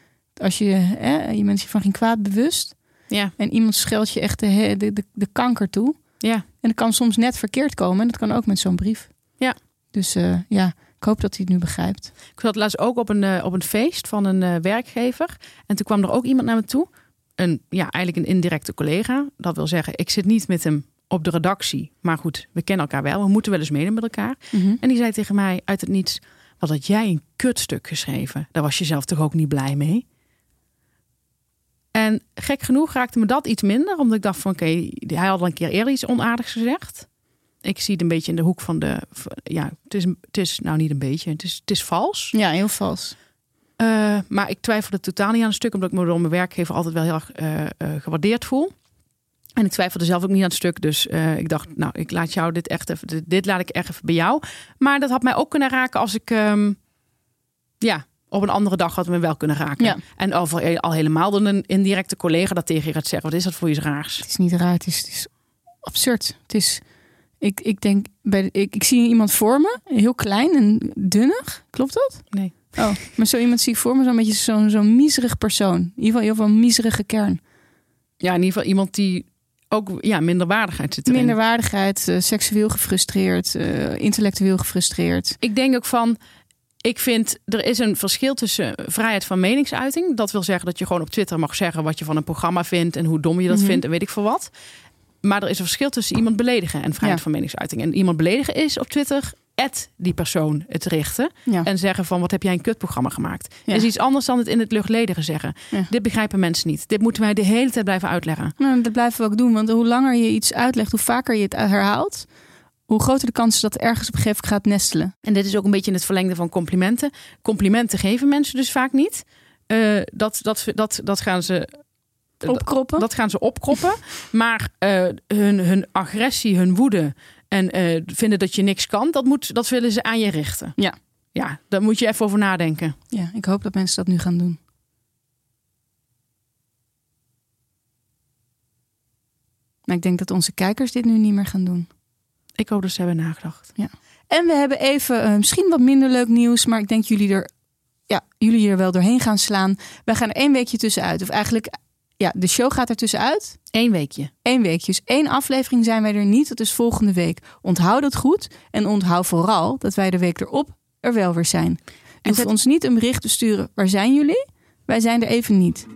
Als je, hè, je bent je van geen kwaad bewust Ja, en iemand scheldt je echt de, he- de, de, de kanker toe. ja. En dat kan soms net verkeerd komen en dat kan ook met zo'n brief. Ja. Dus eh, ja, ik hoop dat hij het nu begrijpt. Ik zat laatst ook op een, eh, op een feest van een eh, werkgever. En toen kwam er ook iemand naar me toe. Een, ja, eigenlijk een indirecte collega. Dat wil zeggen, ik zit niet met hem op de redactie. Maar goed, we kennen elkaar wel. We moeten wel eens mede met elkaar. En die zei tegen mij uit het niets... Wat had jij een kutstuk geschreven? Daar was je zelf toch ook niet blij mee? En gek genoeg raakte me dat iets minder. Omdat ik dacht van oké, hij had al een keer eerder iets onaardigs gezegd. Ik zie het een beetje in de hoek van de... Ja, het is, het is nou niet een beetje. Het is, het is vals. Ja, heel vals. Eh, maar ik twijfelde totaal niet aan een stuk, omdat ik me door mijn werkgever altijd wel heel erg eh, eh, gewaardeerd voel. En ik twijfelde zelf ook niet aan het stuk. Dus eh, ik dacht, nou, ik laat jou dit echt even. Dit, dit laat ik echt even bij jou. Maar dat had mij ook kunnen raken als ik. ehm, ja, op een andere dag had het me wel kunnen raken. Ja. En over, al helemaal dan een indirecte collega dat tegen je gaat zeggen. Wat is dat voor iets raars? Het is niet raar, het is, het is absurd. Het is, ik, ik denk, bij de- ik, ik zie iemand voor me, heel klein en dunnig. Klopt dat? Nee. Oh, maar zo iemand zie ik voor me, zo'n beetje zo'n zo'n miserig persoon. In ieder geval heel veel miserige kern. Ja, in ieder geval iemand die ook ja, minderwaardigheid zit erin. Minderwaardigheid, eh, seksueel gefrustreerd, eh, intellectueel gefrustreerd. Ik denk ook van. Ik vind er is een verschil tussen vrijheid van meningsuiting. Dat wil zeggen dat je gewoon op Twitter mag zeggen wat je van een programma vindt en hoe dom je dat Mhm. vindt en weet ik veel wat. Maar er is een verschil tussen iemand beledigen en vrijheid Ja. van meningsuiting. En iemand beledigen is op Twitter at die persoon het richten Ja. en zeggen van wat heb jij een kutprogramma gemaakt. Ja. Is iets anders dan het in het luchtledige zeggen. Ja. Dit begrijpen mensen niet. Dit moeten wij de hele tijd blijven uitleggen. Nou, dat blijven we ook doen, want hoe langer je iets uitlegt, hoe vaker je het herhaalt, hoe groter de kans is dat ergens op een gegeven moment gaat nestelen. En dit is ook een beetje in het verlengde van complimenten. Complimenten geven mensen dus vaak niet. Eh, dat, dat, dat, dat gaan ze Opkroppen. Dat gaan ze opkroppen. Maar eh, hun, hun agressie, hun woede en eh, vinden dat je niks kan, dat, moet, dat willen ze aan je richten. Ja. Ja, daar moet je even over nadenken. Ja, ik hoop dat mensen dat nu gaan doen. Maar ik denk dat onze kijkers dit nu niet meer gaan doen. Ik hoop dat ze hebben nagedacht. En we hebben even eh, misschien wat minder leuk nieuws, maar ik denk jullie er, ja, jullie er wel doorheen gaan slaan. Wij gaan er één weekje tussenuit. Of eigenlijk, ja, de show gaat er tussenuit. Eén weekje. Eén weekje. Dus één aflevering zijn wij er niet. Dat is volgende week. Onthoud dat goed. En onthoud vooral dat wij de week erop er wel weer zijn. U hoeft zet- ons niet een bericht te sturen. Waar zijn jullie? Wij zijn er even niet.